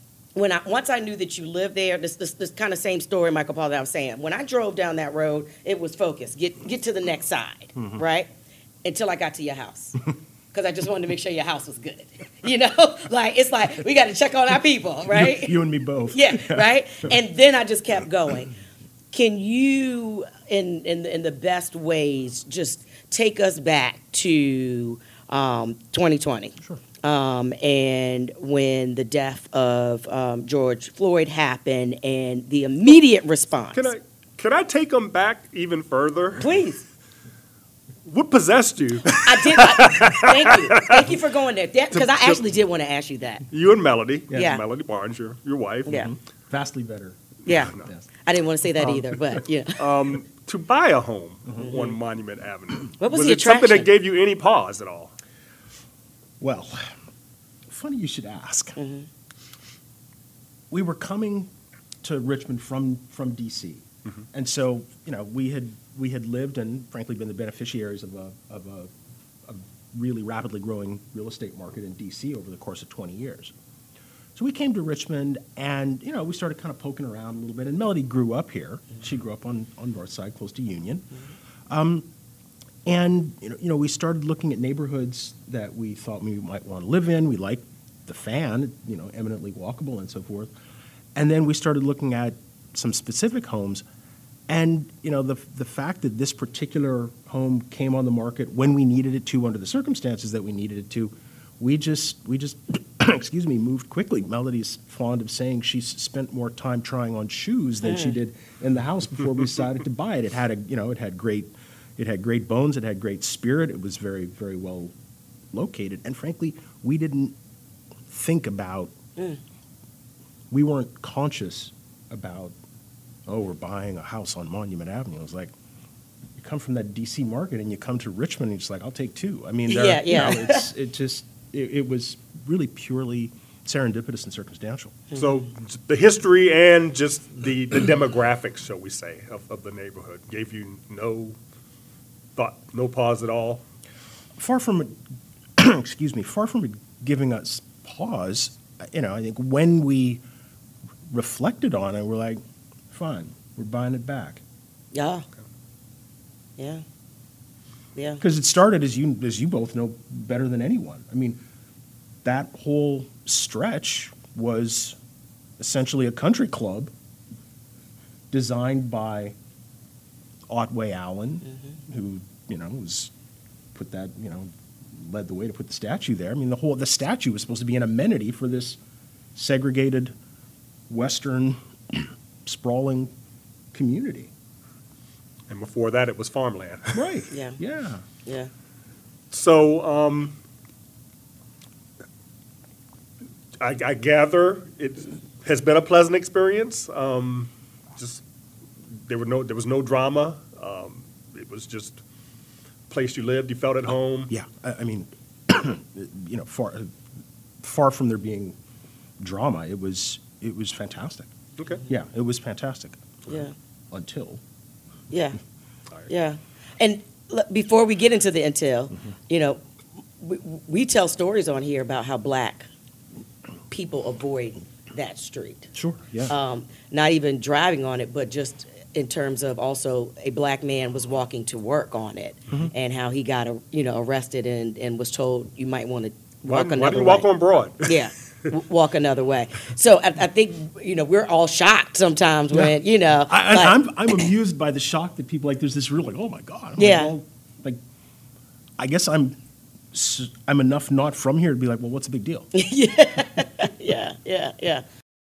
when I once I knew that you lived there, this, this, this kind of same story, Michael Paul, that I was saying. When I drove down that road, it was focused. Get get to the next side, mm-hmm. right? Until I got to your house. because I just wanted to make sure your house was good. You know, like it's like we got to check on our people, right? You, you and me both. Yeah, yeah, right. And then I just kept going. Can you, in in the, in the best ways, just take us back to um, 2020? Sure. Um, and when the death of um, George Floyd happened, and the immediate response. Can I can I take them back even further? Please. What possessed you? I did. I, thank you. Thank you for going there. Because I actually did want to ask you that. You and Melody. Yeah. yeah. Melody Barnes, your, your wife. Yeah. Mm-hmm. Vastly better. Yeah. No. Yes. I didn't want to say that um, either, but yeah. Um, to buy a home mm-hmm. on Monument Avenue. What was, was the it attraction? something that gave you any pause at all? Well, funny you should ask. Mm-hmm. We were coming to Richmond from, from D.C., mm-hmm. and so, you know, we had we had lived and frankly been the beneficiaries of a, of a, a really rapidly growing real estate market in DC over the course of 20 years. So we came to Richmond and, you know, we started kind of poking around a little bit. And Melody grew up here. Mm-hmm. She grew up on, on North Side, close to Union. Mm-hmm. Um, and, you know, you know, we started looking at neighborhoods that we thought we might want to live in. We liked the fan, you know, eminently walkable and so forth. And then we started looking at some specific homes and you know the the fact that this particular home came on the market when we needed it to, under the circumstances that we needed it to, we just we just excuse me moved quickly. Melody's fond of saying she spent more time trying on shoes than she did in the house before we decided to buy it. It had a you know it had great it had great bones. It had great spirit. It was very very well located, and frankly, we didn't think about. Mm. We weren't conscious about oh, we're buying a house on Monument Avenue. It was like, you come from that D.C. market and you come to Richmond, and you're just like, I'll take two. I mean, yeah, yeah. You know, it's, it just, it, it, was really purely serendipitous and circumstantial. So the history and just the, the demographics, shall we say, of, of the neighborhood gave you no thought, no pause at all? Far from it, excuse me, far from it giving us pause, you know, I think when we reflected on it, we're like, fine, we're buying it back. Yeah. Yeah. Yeah. Because it started, as you, as you both know better than anyone. I mean, that whole stretch was essentially a country club designed by Otway Allen, who, you know, was put that, you know, led the way to put the statue there. I mean, the whole, the statue was supposed to be an amenity for this segregated Western sprawling community. And before that, it was farmland. Right. Yeah. Yeah. Yeah. So, um, I, I gather it has been a pleasant experience. Um, just there were no there was no drama. Um, it was just a place you lived. You felt at home. Yeah, I, I mean, you know, far far from there being drama, it was it was fantastic. Okay. Yeah, it was fantastic. Yeah. Until Yeah. All right. Yeah. And l- before we get into the intel, you know, we, we tell stories on here about how black people avoid that street. sure, yeah, Um, not even driving on it, but just in terms of also a black man was walking to work on it and how he got, a, you know, arrested and, and was told you might want to walk why another you way. walk on Broad? Yeah, w- walk another way. So I, I think you know we're all shocked sometimes when you know. I, like- and I'm I'm amused by the shock that people like. There's this real like, oh my god, I'm like, Yeah. well, like, I guess I'm I'm enough not from here to be like, well, what's the big deal? yeah, yeah, yeah. Yeah.